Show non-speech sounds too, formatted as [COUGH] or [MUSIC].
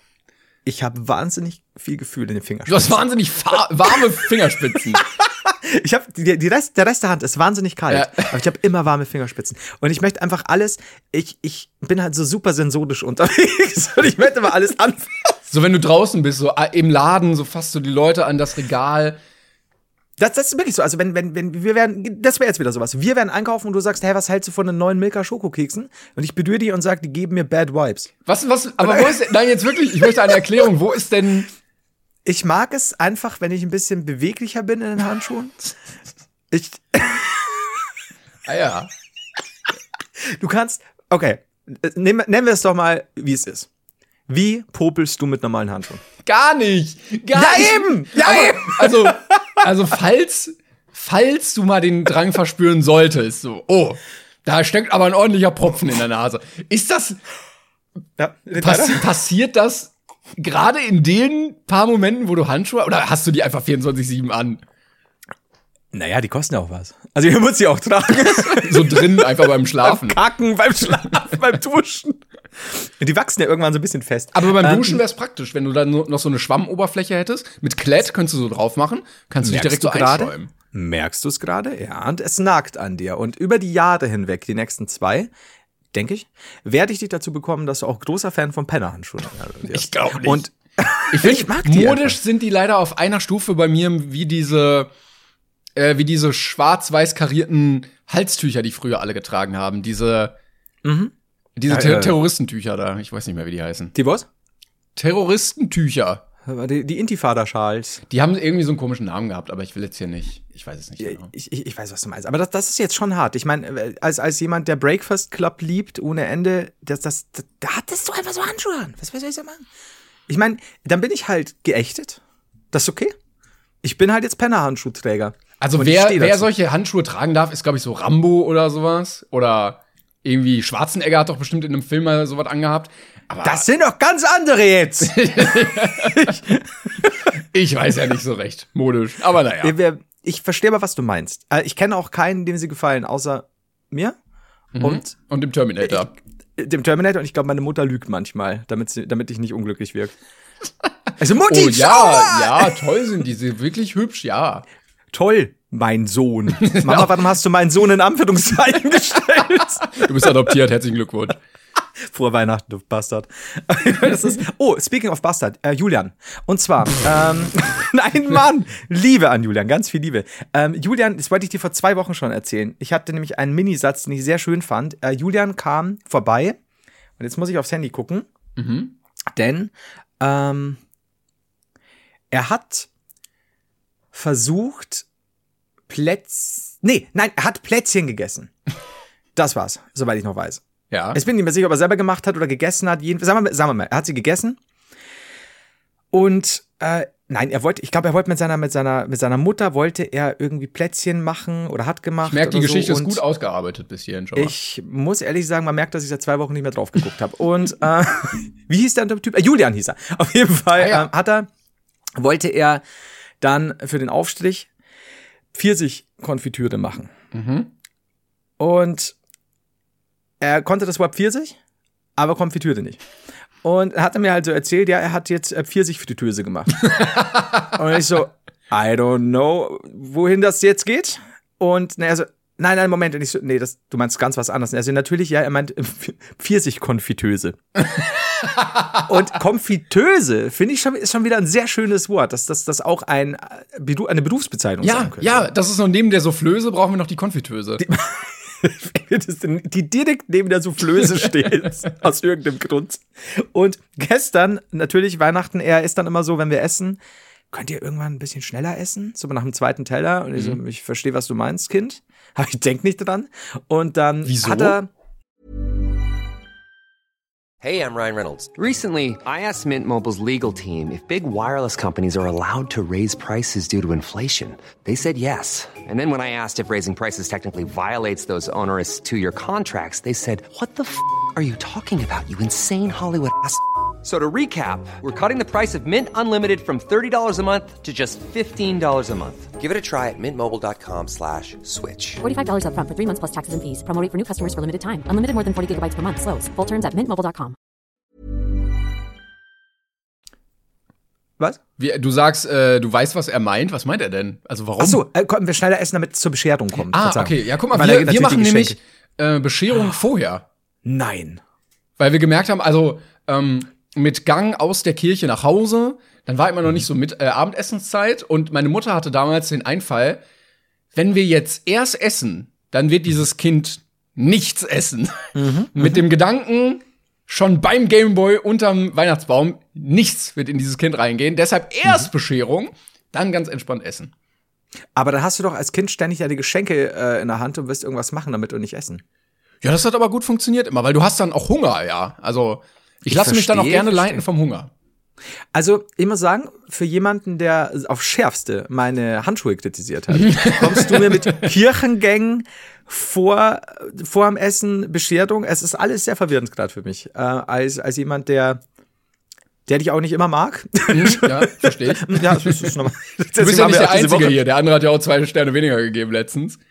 Ich habe wahnsinnig viel Gefühl in den Fingern. Du hast wahnsinnig warme Fingerspitzen. [LAUGHS] Ich habe die, die Rest, der Rest der Hand ist wahnsinnig kalt, Ja. aber ich habe immer warme Fingerspitzen und ich möchte einfach alles. Ich, ich bin halt so super sensorisch unterwegs [LAUGHS] und ich möchte mal alles anfassen. So, wenn du draußen bist, so äh, im Laden, so fasst du die Leute an das Regal. Das, das ist wirklich so. Also wenn, wenn, wenn wir werden, das wäre jetzt wieder sowas. Wir werden einkaufen und du sagst, hey, was hältst du von den neuen Milka Schokokeksen? Und ich berühre die und sag, die geben mir Bad Vibes. Was, was, aber wo ist, nein, jetzt wirklich, ich möchte eine Erklärung. Wo ist denn, Ich mag es einfach, wenn ich ein bisschen beweglicher bin in den Handschuhen. Ich, ah ja, Du kannst, okay, nehmen, nennen wir es doch mal, wie es ist. Wie popelst du mit normalen Handschuhen? gar nicht. Gar Ja, nicht. eben! Ja, aber, eben! Also, also falls, falls du mal den Drang verspüren solltest, so, oh, da steckt aber ein ordentlicher Propfen in der Nase. Ist das, Ja, weiter. passiert das gerade in den paar Momenten, wo du Handschuhe, oder hast du die einfach 24-7 an? naja, die kosten ja auch was. Also ihr müsst sie auch tragen. So drin, einfach beim Schlafen. Kacken, beim Schlafen, beim Duschen. Die wachsen ja irgendwann so ein bisschen fest. Aber beim Ähm, Duschen wäre es praktisch, wenn du dann noch so eine Schwammoberfläche hättest. Mit Klett könntest du so drauf machen, kannst du dich direkt so du gerade? einschäumen. Merkst du es gerade? Ja, und es nagt an dir. Und über die Jahre hinweg, die nächsten zwei, denke ich, werde ich dich dazu bekommen, dass du auch großer Fan von Pennerhandschuhen [LAUGHS] wirst. Ich glaub nicht. Und [LAUGHS] Ich finde, [LAUGHS] Ich mag die modisch einfach. sind die leider auf einer Stufe bei mir wie diese, äh, wie diese schwarz-weiß karierten Halstücher, die früher alle getragen haben. Diese, Mhm. diese Ja, Ter ja. Terroristentücher da. Ich weiß nicht mehr, wie die heißen. die was? Terroristentücher. Die, die Intifada-Schals. Die haben irgendwie so einen komischen Namen gehabt, aber ich will jetzt hier nicht. Ich weiß es nicht genau. Ich, ich, ich weiß, was du meinst. Aber das, das ist jetzt schon hart. Ich meine, als, als jemand, der Breakfast Club liebt, ohne Ende, das, das, das, da hattest du einfach so Handschuhe an. Was, was soll ich da machen? Ich meine, dann bin ich halt geächtet. Das ist okay. Ich bin halt jetzt Penner-Handschuhträger. Also Und wer, wer solche Handschuhe tragen darf, ist, glaube ich, so Rambo oder sowas. Oder irgendwie Schwarzenegger hat doch bestimmt in einem Film mal sowas angehabt. Aber Das sind doch ganz andere jetzt. [LAUGHS] ich weiß ja nicht so recht. Modisch. Aber naja. Ich verstehe aber, was du meinst. Äh, Ich kenne auch keinen, dem sie gefallen, außer mir und Und dem Terminator. äh, dem Terminator. Und ich glaube, meine Mutter lügt manchmal, damit, sie, damit ich nicht unglücklich wirke. Also Mutti, Oh ja, ja, toll sind die. Sie wirklich hübsch, ja. Toll, mein Sohn. [LAUGHS] Mama, warum hast du meinen Sohn in Anführungszeichen [LAUGHS] gestellt? Du bist adoptiert, herzlichen Glückwunsch. Frohe Weihnachten, du Bastard. [LAUGHS] Ist, oh, speaking of Bastard, äh, Julian. Und zwar, ähm, nein, Mann, Liebe an Julian, ganz viel Liebe. Ähm, Julian, das wollte ich dir vor zwei Wochen schon erzählen. Ich hatte nämlich einen Minisatz, den ich sehr schön fand. Äh, Julian kam vorbei und jetzt muss ich aufs Handy gucken, denn ähm, Er hat versucht, Plätz. Nee, nein, er hat Plätzchen gegessen. Das war's, soweit ich noch weiß. Ja. Ich bin nicht mehr sicher, ob er selber gemacht hat oder gegessen hat. Jeden, sagen, wir, mal- sagen wir mal, er hat sie gegessen. Und äh, nein, er wollte, ich glaube, er wollte mit seiner, mit seiner, mit seiner Mutter wollte er irgendwie Plätzchen machen oder hat gemacht. Ich merke, die Geschichte so. ist gut ausgearbeitet bis hierhin schon mal. Ich muss ehrlich sagen, man merkt, dass ich seit zwei Wochen nicht mehr drauf geguckt habe. Und äh, [LAUGHS] wie hieß der Typ? Äh, Julian hieß er. Auf jeden Fall Ah, ja. äh, hat er, wollte er dann für den Aufstrich Pfirsich-Konfitüre machen. Mhm. Und er konnte das Wort Pfirsich, aber Konfitüre nicht. Und er hat mir halt so erzählt, ja, er hat jetzt äh, Pfirsich-Fritteuse gemacht. [LAUGHS] und ich so, I don't know, wohin das jetzt geht. Und na, er so, nein, nein, Moment. Und ich so, nee, das, du meinst ganz was anderes. Und er so, natürlich, ja, er meint äh, Pfirsich-Konfitüse. [LAUGHS] und Konfitüse, finde ich schon, ist schon wieder ein sehr schönes Wort, dass das, das auch ein, eine Berufsbezeichnung sein Ja, könnte. ja, das ist noch neben der Soufflöse brauchen wir noch die Konfitüse. [LAUGHS] das denn- die direkt neben der Soufflöse steht, [LAUGHS] aus irgendeinem Grund. Und gestern, natürlich Weihnachten, er ist dann immer so, wenn wir essen, könnt ihr irgendwann ein bisschen schneller essen? So nach dem zweiten Teller. Und ich so, ich verstehe, was du meinst, Kind. [LAUGHS] Aber ich denk nicht dran. Und dann Wieso? hat er, Hey, I'm Ryan Reynolds. Recently, I asked Mint Mobile's legal team if big wireless companies are allowed to raise prices due to inflation. They said yes. And then when I asked if raising prices technically violates those onerous two year contracts, they said, What the f are you talking about, you insane Hollywood ass? So to recap, we're cutting the price of Mint Unlimited from $30 a month to just $15 a month. Give it a try at mintmobile.com slash switch. $45 upfront for three months plus taxes and fees. Promo rate for new customers for limited time. Unlimited more than 40 gigabytes per month. Slows. Full terms at mintmobile.com. was? Wie, du sagst, äh, du weißt, was er meint. Was meint er denn? Also warum? Ach so, äh, konnten wir schneller essen, damit es zur Bescherung kommt. Ah, okay. Ja, guck mal, Weil wir, wir machen nämlich äh, Bescherung vorher. Nein. Weil wir gemerkt haben, also ähm, mit Gang aus der Kirche nach Hause, dann war immer noch nicht so mit äh, Abendessenszeit und meine Mutter hatte damals den Einfall, wenn wir jetzt erst essen, dann wird dieses Kind nichts essen. [LAUGHS] mit dem Gedanken, schon beim Gameboy unterm Weihnachtsbaum, nichts wird in dieses Kind reingehen. Deshalb erst Bescherung, dann ganz entspannt essen. Aber dann hast du doch als Kind ständig deine Geschenke äh, in der Hand und wirst irgendwas machen damit und nicht essen. Ja, das hat aber gut funktioniert immer, weil du hast dann auch Hunger, ja. Also ich, Ich lasse mich dann auch gerne leiten vom Hunger. Also, ich muss sagen, für jemanden, der auf schärfste meine Handschuhe kritisiert hat, [LAUGHS] kommst du mir mit Kirchengängen vor, vor dem Essen, Bescherung. Es ist alles sehr verwirrend gerade für mich. Äh, als, als jemand, der, der dich auch nicht immer mag. Ja, [LAUGHS] verstehe ich. ja, das ist normal. Du bist ja nicht der Einzige hier. Der andere hat ja auch zwei Sterne weniger gegeben letztens.